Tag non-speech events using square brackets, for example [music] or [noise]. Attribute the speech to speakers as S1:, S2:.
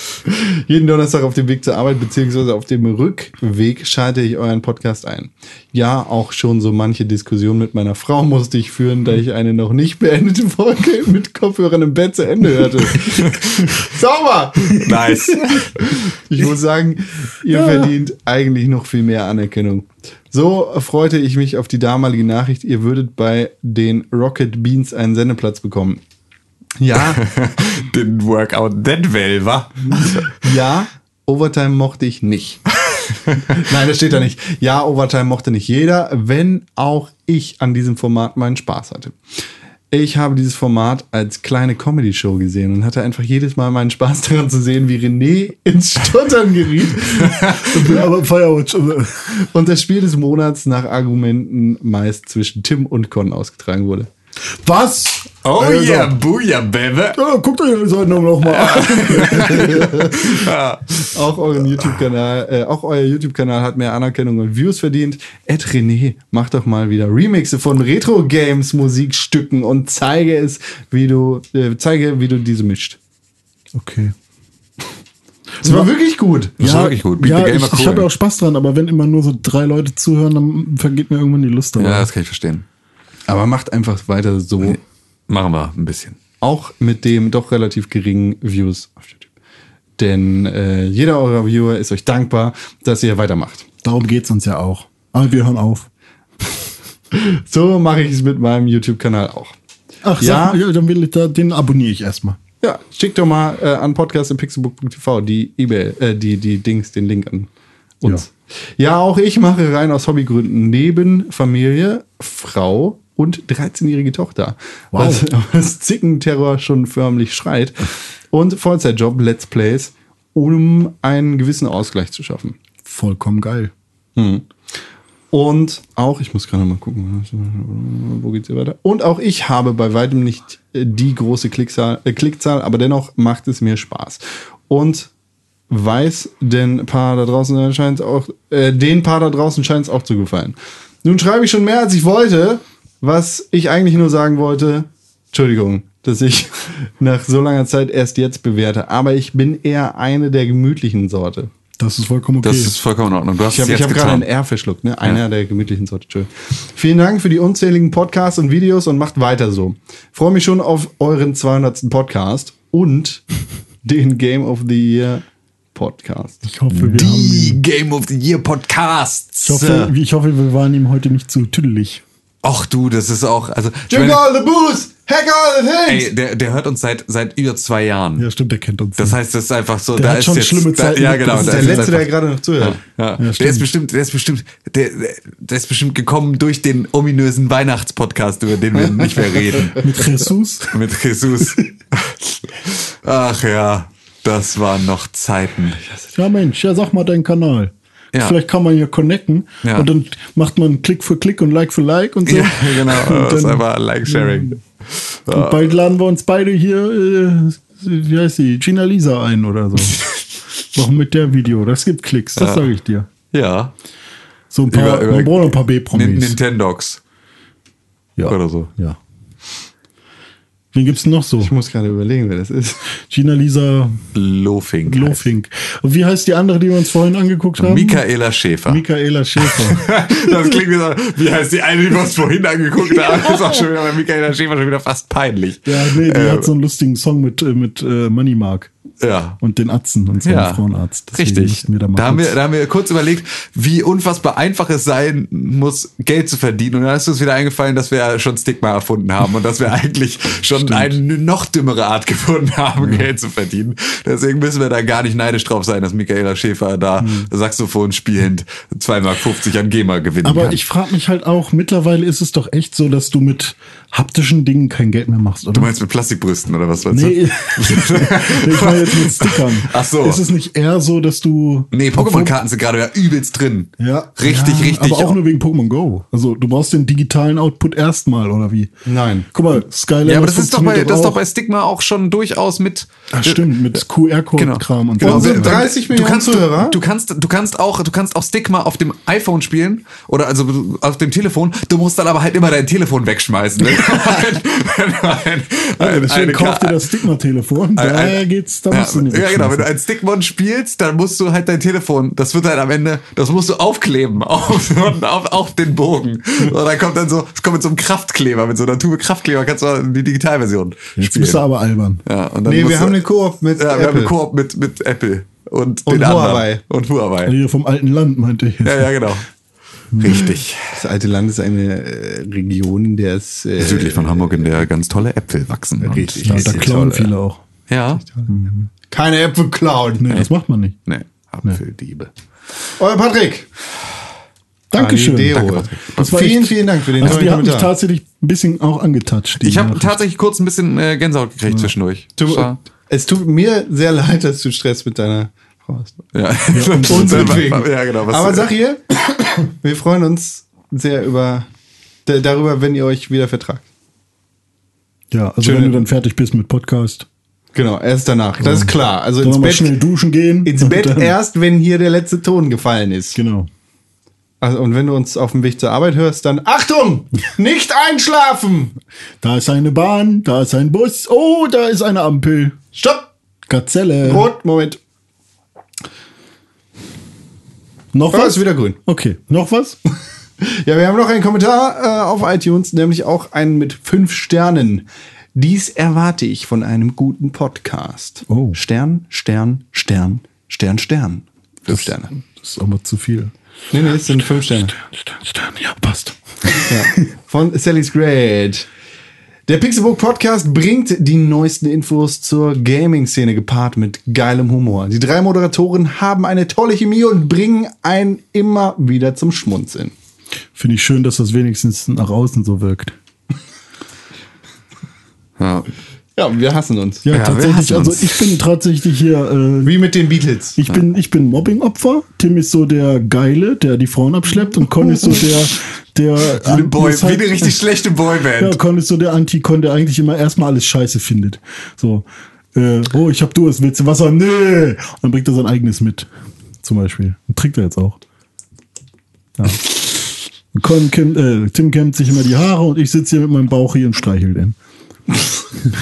S1: [laughs]
S2: Jeden Donnerstag auf dem Weg zur Arbeit beziehungsweise auf dem Rückweg schalte ich euren Podcast ein. Ja, auch schon so manche Diskussion mit meiner Frau musste ich führen, da ich eine noch nicht beendete Folge [laughs] mit Kopfhörern im Bett zu Ende hörte. [laughs] Sauber!
S1: Nice.
S2: Ich muss sagen, ihr verdient eigentlich noch viel mehr Anerkennung. So freute ich mich auf die damalige Nachricht, ihr würdet bei den Rocket Beans einen Sendeplatz bekommen. Ja, [laughs]
S1: Den Workout that well, wa?
S2: ja, Overtime mochte ich nicht. [laughs] Nein, das steht da nicht. Ja, Overtime mochte nicht jeder, wenn auch ich an diesem Format meinen Spaß hatte. Ich habe dieses Format als kleine Comedy-Show gesehen und hatte einfach jedes Mal meinen Spaß daran zu sehen, wie René ins Stottern geriet [laughs]
S3: Aber Firewatch.
S2: und das Spiel des Monats nach Argumenten meist zwischen Tim und Con ausgetragen wurde.
S3: Was?
S1: Oh
S3: Also,
S1: yeah, booyah, baby.
S3: Ja, guckt euch die Sendung noch mal an. [laughs]
S2: Auch euren YouTube-Kanal, äh, auch euer YouTube-Kanal hat mehr Anerkennung und Views verdient. Ed René, mach doch mal wieder Remixe von Retro-Games, Musikstücken und zeige es, wie du, äh, zeige, wie du diese mischt.
S3: Okay.
S2: Das war wirklich gut.
S1: Das war wirklich gut. Beat
S3: Ja, ich,
S1: war
S3: ich
S1: cool.
S3: habe auch Spaß dran, aber wenn immer nur so drei Leute zuhören, dann vergeht mir irgendwann die Lust dabei.
S1: Ja, das kann ich verstehen.
S2: Aber macht einfach weiter so.
S1: Machen wir ein bisschen.
S2: Auch mit dem doch relativ geringen Views auf YouTube. Denn äh, jeder eurer Viewer ist euch dankbar, dass ihr weitermacht.
S3: Darum geht's uns ja auch. Aber wir hören auf. [laughs]
S2: So mache ich es mit meinem YouTube-Kanal auch.
S3: Ach,
S2: Ja.
S3: ja, ja dann will ich da, den abonniere ich erstmal.
S2: Ja, schickt doch mal äh, an podcast.pixelbook.tv die E-Mail, äh, die, die Dings, den Link an uns. Ja. auch ich mache rein aus Hobbygründen neben Familie, Frau und 13-jährige Tochter.
S3: Wow.
S2: Was, was Zickenterror schon förmlich schreit. und Vollzeitjob, Let's Plays, um einen gewissen Ausgleich zu schaffen.
S3: Vollkommen geil.
S2: Und auch, ich muss gerade mal gucken, wo geht's hier weiter? Und auch ich habe bei weitem nicht äh, die große Klickzahl, äh, Klickzahl, aber dennoch macht es mir Spaß. Und weiß den Paar da draußen scheint auch, äh, den Paar da draußen scheint es auch zu gefallen. Nun schreibe ich schon mehr, als ich wollte, was ich eigentlich nur sagen wollte. Entschuldigung, dass ich [laughs] nach so langer Zeit erst jetzt bewerte, aber ich bin eher eine der gemütlichen Sorte.
S3: Das ist vollkommen okay.
S1: Das ist vollkommen in Ordnung. Du hast
S2: Ich habe hab gerade ein. R verschluckt, ne? Einer der gemütlichen Sorte. Entschuldigung. Vielen Dank für die unzähligen Podcasts und Videos und macht weiter so. Freue mich schon auf euren 200. Podcast und [laughs] den Game of the Year Podcast.
S3: ich hoffe, wir haben ihn,
S1: Die Game of the Year Podcasts.
S3: ich, hoffe, ich hoffe, wir waren ihm heute nicht zu tüdelig.
S1: Ach du, das ist auch, also,
S2: Drink
S1: meine,
S2: all the booze, hack all the things.
S1: ey, der, der hört uns seit, seit über zwei Jahren.
S3: Ja, stimmt, der kennt uns.
S1: Das heißt, das ist einfach so,
S3: Der
S1: da
S3: hat
S1: ist
S3: schon
S1: jetzt,
S3: schlimme
S1: da,
S3: Zeiten
S1: ja, genau.
S2: das
S1: da
S2: ist der
S1: jetzt
S2: Letzte, der
S1: einfach-
S2: gerade noch zuhört.
S1: Ja, der
S3: stimmt.
S1: ist bestimmt, der ist bestimmt, der, der- der ist bestimmt gekommen durch den ominösen Weihnachtspodcast, über den wir nicht mehr reden. [laughs]
S3: Mit Jesus.
S1: Mit Jesus. [laughs] Ach ja, das waren noch Zeiten.
S3: Ja, Mensch, ja, sag mal deinen Kanal.
S1: Ja.
S3: Vielleicht kann man hier connecten
S1: Ja.
S3: und dann macht man Klick für Klick und Like für Like und so.
S1: Ja, [laughs] genau.
S3: Und,
S1: Das ist
S3: dann,
S1: einfach Like-Sharing.
S3: und bald laden wir uns beide hier, äh, wie heißt sie, Gina Lisa ein oder so. [laughs] Machen mit der Video. Das gibt Klicks, das sage ich dir.
S1: Ja.
S3: So ein paar,
S1: Über- über-
S3: man braucht ein paar B-Promis.
S1: Nintendogs.
S3: Ja.
S1: Oder so.
S3: Ja. Wen gibt's denn noch so?
S2: Ich muss gerade überlegen, wer das ist.
S3: Gina Lisa
S1: Lofink.
S3: Lofink. Und wie heißt die andere, die wir uns vorhin angeguckt haben?
S1: Michaela Schäfer.
S3: Michaela Schäfer. [laughs]
S1: Das klingt wie so, wie heißt die eine, die wir uns vorhin angeguckt haben? Das ist auch schon wieder bei Michaela Schäfer schon wieder fast peinlich.
S3: ja, nee, die
S1: Äh,
S3: hat so einen lustigen Song mit, äh, mit äh, Money Mark
S1: Ja.
S3: und den Atzen und so
S1: Ja,
S3: Frauenarzt. Deswegen
S1: richtig.
S3: da, mal
S1: da, haben wir,
S3: kurz-
S1: da haben wir kurz überlegt, wie unfassbar einfach es sein muss, Geld zu verdienen. Und dann ist uns wieder eingefallen, dass wir ja schon Stigma erfunden haben und dass wir eigentlich schon eine noch dümmere Art gefunden haben, Geld zu verdienen. Deswegen müssen wir da gar nicht neidisch drauf sein, dass Michaela Schäfer da
S3: Hm.
S1: Saxophon spielend 2,50 Mark an GEMA gewinnen
S3: Aber
S1: kann.
S3: ich frage mich halt auch, mittlerweile ist es doch echt so, dass du mit haptischen Dingen kein Geld mehr machst, oder?
S1: du meinst mit Plastikbrüsten oder was meinst [laughs]
S3: Nee, ich meine jetzt mit Stickern.
S1: Ach so.
S3: Ist es nicht eher so, dass du.
S1: Nee, Pokémon-Karten sind gerade ja übelst drin.
S3: Ja.
S1: Richtig,
S3: ja,
S1: richtig.
S3: Aber auch nur wegen Pokémon Go. Also du brauchst den digitalen Output erstmal, oder wie?
S2: Nein.
S3: Guck mal, Skyline.
S1: ja, aber das ist doch bei, das ist doch
S3: auch.
S1: bei Stigma auch schon durchaus mit.
S3: Ach, stimmt, mit QR-Code-Kram und
S2: Genau.
S3: so.
S2: Und sind 30 Millionen
S1: du kannst,
S2: Zuhörer?
S1: Du, du kannst, du kannst auch, du kannst auch Stigma auf dem iPhone spielen oder also auf dem Telefon. Du musst dann aber halt immer dein Telefon wegschmeißen. Wenn wenn ein- ein-
S3: kauf dir das Stigma-Telefon. Da
S1: ein- ein-
S3: geht's, da
S1: ja,
S3: musst du nicht
S1: ja, genau. Wenn du ein Stickmon spielst, dann musst du halt dein Telefon, das wird halt am Ende, das musst du aufkleben [laughs] auf, auf, auf den Bogen. Und dann kommt dann so, es kommt mit so einem Kraftkleber, mit so einer Tube Kraftkleber, kannst du die Digitalversion
S3: Jetzt
S1: spielen.
S3: bist du aber albern.
S1: ja, und dann
S2: Nee, wir
S1: du-
S2: haben eine Koop mit
S1: ja, wir haben
S2: Apple.
S1: eine Koop mit, mit Apple und,
S2: Und
S1: den anderen.
S2: Huawei.
S1: Und Huawei.
S3: Vom alten Land, meinte ich.
S1: Ja, ja, genau. Richtig.
S2: Das alte Land ist eine äh, Region, in der es äh,
S1: Südlich von Hamburg, in der ganz tolle Äpfel wachsen. Und-
S2: Richtig.
S3: Ja, da klauen viele auch.
S1: Ja.
S2: keine Äpfel klauen.
S3: Nee, das macht man nicht.
S1: Nee, Apfeldiebe.
S2: Euer Patrick.
S3: Dankeschön.
S2: Danke, Patrick.
S3: Das war
S2: vielen,
S3: echt-
S2: vielen Dank für den
S3: Also
S2: tollen
S3: die hat mich
S2: Kommentar.
S3: tatsächlich ein bisschen auch angetatscht.
S1: Ich habe tatsächlich kurz ein bisschen äh, Gänsehaut gekriegt zwischendurch.
S2: Du, es tut mir sehr leid, dass du Stress mit deiner Frau hast.
S1: Ja, [laughs]
S2: Und.
S1: Ja, genau. Was,
S2: Aber sag hier, [coughs] wir freuen uns sehr über darüber, wenn ihr euch wieder vertragt.
S3: Ja, also
S2: Schöne-
S3: wenn du dann fertig bist mit Podcast,
S2: Genau, erst danach. Das ist klar. Also
S3: dann
S2: ins Bett,
S3: schnell duschen gehen.
S2: ins Bett erst, wenn hier der letzte Ton gefallen ist.
S3: Genau.
S2: Also, und wenn du uns auf dem Weg zur Arbeit hörst, dann Achtung! [laughs] Nicht einschlafen!
S3: Da ist eine Bahn, da ist ein Bus, oh, da ist eine Ampel.
S2: Stopp!
S3: Gazelle.
S2: Rot, Moment.
S3: Noch was?
S2: ist wieder grün.
S3: Okay, noch was? [laughs]
S2: Ja, wir haben noch einen Kommentar äh, auf iTunes, nämlich auch einen mit fünf Sternen. Dies erwarte ich von einem guten Podcast.
S3: Oh.
S2: Stern, Stern, Stern, Stern, Stern. Fünf Sterne.
S3: Das ist aber zu viel.
S2: Nee, nee, es sind fünf Sterne.
S3: Stern, Stern, ja, passt. [laughs]
S2: Ja. Von Sally's Great. Der Pixelbook Podcast bringt die neuesten Infos zur Gaming-Szene gepaart mit geilem Humor. Die drei Moderatoren haben eine tolle Chemie und bringen einen immer wieder zum Schmunzeln.
S3: Finde ich schön, dass das wenigstens nach außen so wirkt.
S1: Ja.
S2: Ja, wir hassen uns.
S3: Ja,
S1: Ja,
S3: tatsächlich. Also
S1: uns.
S3: ich bin tatsächlich hier. Äh,
S2: Wie mit den Beatles.
S3: ich bin, ich bin Mobbing-Opfer. Tim ist so der Geile, der die Frauen abschleppt. Und Con ist so der, der.
S1: Wie eine, Boy,
S3: halt-
S1: wie eine richtig schlechte
S3: Ja,
S1: Boyband.
S3: Con ist so der Anti-Con, der eigentlich immer erstmal alles scheiße findet. So, äh, oh, ich hab Durst, willst du Wasser? Nee! Und dann bringt er sein eigenes mit. Zum Beispiel. Und trinkt er jetzt auch. Ja. Con kämmt, äh, Tim kämmt sich immer die Haare und ich sitze hier mit meinem Bauch hier und streichel den. [laughs]